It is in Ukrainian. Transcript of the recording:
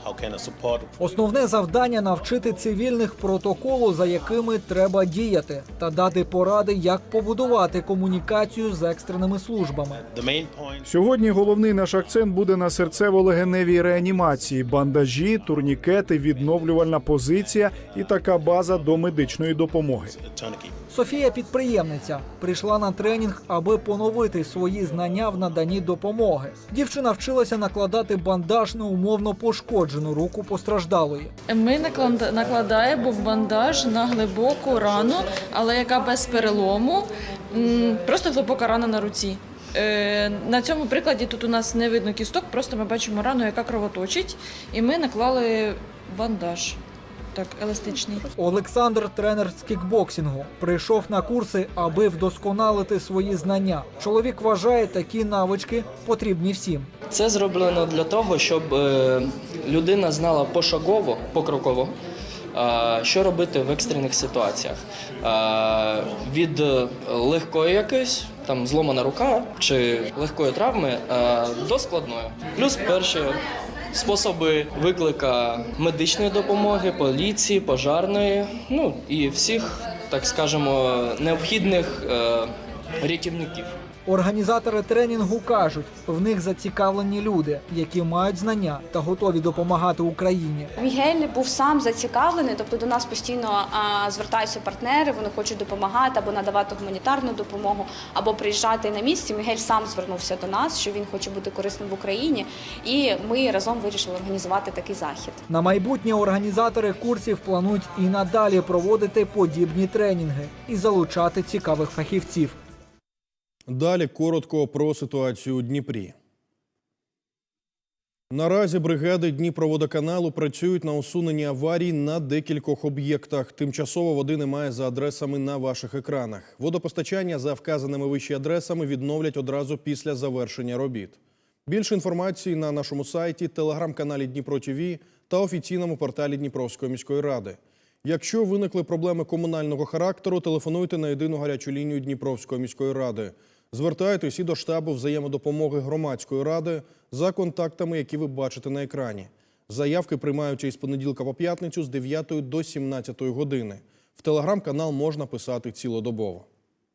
Основне завдання навчити цивільних протоколу, за якими треба діяти, та дати поради, як побудувати комунікацію з екстреними службами. Сьогодні головний наш акцент буде на серцево-легеневій реанімації, бандажі, турнікети, відновлювальна позиція і така база до медичної допомоги. Софія підприємниця прийшла на тренінг, аби поновити свої знання в наданні допомоги. Дівчина вчилася накладати бандаж на умовно пошкоджену руку постраждалої. Ми наклад- накладаємо бандаж на глибоку рану, але яка без перелому, просто глибока рана на руці. Е, На цьому прикладі тут у нас не видно кісток, просто ми бачимо рану, яка кровоточить, і ми наклали бандаж. Так, еластичний. Олександр, тренер з кікбоксингу, прийшов на курси, аби вдосконалити свої знання. Чоловік вважає, такі навички потрібні всім. Це зроблено для того, щоб е, людина знала пошагово, покроково, що робити в екстрених ситуаціях. Від е, легкої якоїсь, там зломана рука чи легкої травми до складної. Плюс перші способи виклика медичної допомоги, поліції, пожарної, ну і всіх, так скажемо, необхідних е, рятівників. Організатори тренінгу кажуть, в них зацікавлені люди, які мають знання та готові допомагати Україні. Мігель був сам зацікавлений, тобто до нас постійно а, звертаються партнери, вони хочуть допомагати або надавати гуманітарну допомогу, або приїжджати на місці. Мігель сам звернувся до нас, що він хоче бути корисним в Україні, і ми разом вирішили організувати такий захід. На майбутнє організатори курсів планують і надалі проводити подібні тренінги і залучати цікавих фахівців. Далі коротко про ситуацію у Дніпрі. Наразі бригади Дніпроводоканалу працюють на усуненні аварій на декількох об'єктах. Тимчасово води немає за адресами на ваших екранах. Водопостачання за вказаними вище адресами відновлять одразу після завершення робіт. Більше інформації на нашому сайті, телеграм-каналі Дніпро ТВ та офіційному порталі Дніпровської міської ради. Якщо виникли проблеми комунального характеру, телефонуйте на єдину гарячу лінію Дніпровської міської ради. Звертайтесь і до штабу взаємодопомоги громадської ради за контактами, які ви бачите на екрані. Заявки приймаються із понеділка по п'ятницю з 9 до 17 години. В телеграм-канал можна писати цілодобово.